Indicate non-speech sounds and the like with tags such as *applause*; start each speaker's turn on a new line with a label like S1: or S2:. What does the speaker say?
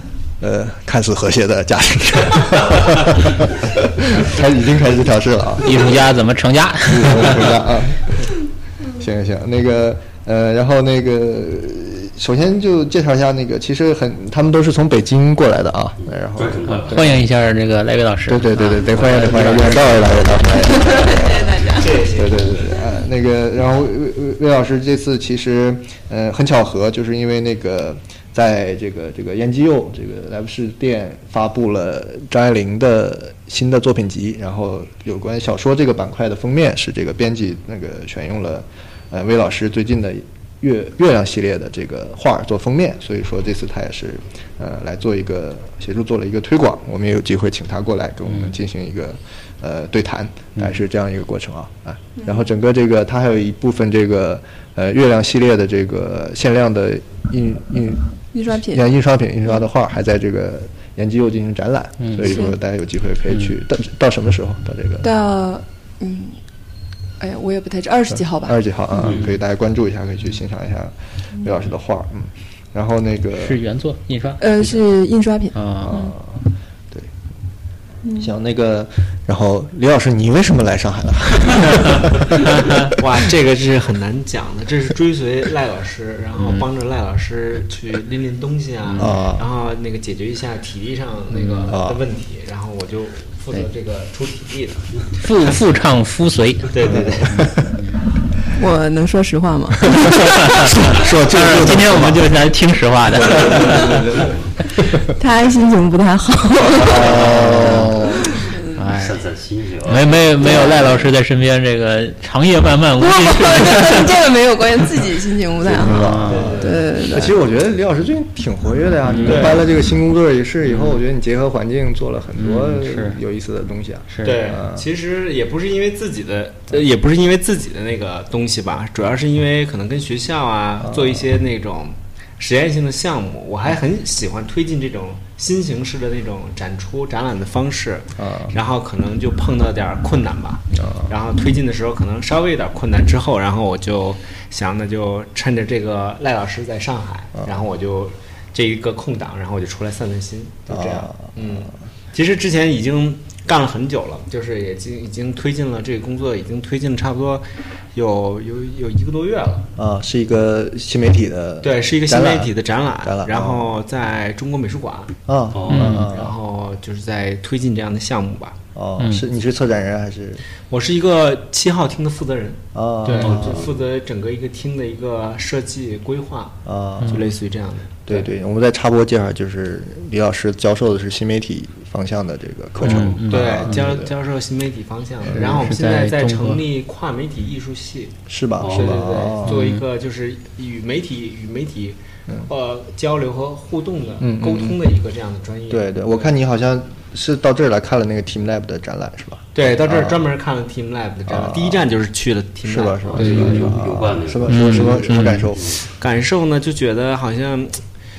S1: 呃看似和谐的
S2: *laughs*
S1: 家庭？ *laughs* 他已经开始调试了啊。
S3: *laughs* 艺术家怎么成家？
S1: *laughs* 回家啊。嗯行行行，那个呃，然后那个首先就介绍一下那个，其实很他们都是从北京过来的啊，然后
S2: 专程过来
S3: 欢迎一下这个莱维老师。
S1: 对对对对，
S3: 啊
S1: 得欢迎得欢迎，远道而来远道而来。 *laughs* 对对对对，啊，那个，然后魏魏魏老师这次其实，呃，很巧合，就是因为那个，在这个这个燕姬佑这个莱布士店发布了张爱玲的新的作品集，然后有关小说这个板块的封面是这个编辑那个选用了，呃，魏老师最近的月月亮系列的这个画儿做封面，所以说这次他也是呃来做一个协助做了一个推广，我们也有机会请他过来跟我们进行一个、呃对谈，大概是这样一个过程啊啊，然后整个这个它还有一部分这个呃月亮系列的这个限量的印印
S4: 印刷品
S1: 印刷品印刷的画还在这个研究又进行展览，所以说大家有机会可以去到到什么时候到这个
S4: 到嗯，哎呀，我也不太知二十几号吧，
S1: 二十几号啊，可以大家关注一下，可以去欣赏一下刘老师的画，嗯，然后那个
S3: 是原作印刷
S4: 呃，是印刷品。
S1: 嗯
S3: 啊，
S1: 对，像那个，然后李老师，你为什么来上海了？ *laughs*
S5: *laughs* 哇，这个是很难讲的，这是追随赖老师，然后帮着赖老师去拎拎东西啊，
S1: 啊
S5: 然后那个解决一下体力上那个的问题，然后我就负责这个出体力的。
S3: 复复唱夫随，
S5: 对对对，
S4: 我能说
S1: *laughs*
S4: 实话吗？
S1: 说就
S3: 就是
S1: *laughs* 是
S3: *laughs* 今天我们就来听实话的。
S4: 他心情不太好。
S1: 哦，
S3: *laughs* 哎，
S2: 散散心情啊。
S3: 没没没有赖老师在身边，这个长夜漫漫无
S4: 不
S3: 心事。
S4: 跟这个没有关系，自己心情
S1: *laughs*
S4: 不太好。
S1: 啊
S4: 对对对
S1: 呃其实我觉得李老师最近挺活跃的呀。你们搬了这个新工作也是以后，我觉得你结合环境做了很多有意思的东西啊。嗯是
S5: 对，其实也不是因为自己的，呃，也不是因为自己的那个东西吧，主要是因为可能跟学校啊做一些那种实验性的项目，我还很喜欢推进这种新形式的那种展出展览的方式，
S1: 啊
S5: 然后可能就碰到点儿困难吧，然后推进的时候可能稍微有点困难之后，然后我就想那就趁着这个赖老师在上海，
S1: 啊
S5: 然后我就这一个空档，然后我就出来散散心，就这样，
S1: 啊
S5: 嗯。其实之前已经干了很久了，就是也经已经推进了这个工作，已经推进了差不多有有有一个多月了。
S1: 啊，是一个新媒体的
S5: 对，是一个新媒体的展览，啊
S1: 展览哦
S5: 然后在中国美术馆，
S1: 啊，嗯
S5: 然后就是在推进这样的项目吧。
S1: 哦，是你是策展人还是
S5: 我是一个七号厅的负责人，
S1: 啊？
S5: 对，就负责整个一个厅的一个设计规划，
S1: 啊，
S5: 就类似于这样的。
S1: 对对，我们再插播介绍，就是李老师教授的是新媒体方向的这个课
S5: 嗯
S1: 程，啊
S5: 对，教教授新媒体方向的，然后我
S3: 嗯
S5: 们
S3: 呃是
S5: 现在
S3: 在
S5: 在
S3: 中国
S5: 成立跨媒体艺术系，
S1: 是吧？是
S5: 对
S1: 吧？
S5: 对对，作
S1: 哦嗯
S5: 为一个就是与媒体与媒体呃交流和互动的
S1: 嗯嗯
S5: 沟通的一个这样的专业。
S1: 对对，我看你好像是到这儿来看了那个 Team Lab 的展览是吧？
S5: 对，到这儿专门看了 Team Lab 的展览，第一站就是去了 Team Lab，
S1: 啊是吧？是吧？啊
S2: 有有有关的
S1: 什么什么什么什么感受？
S5: 感受呢，就觉得好像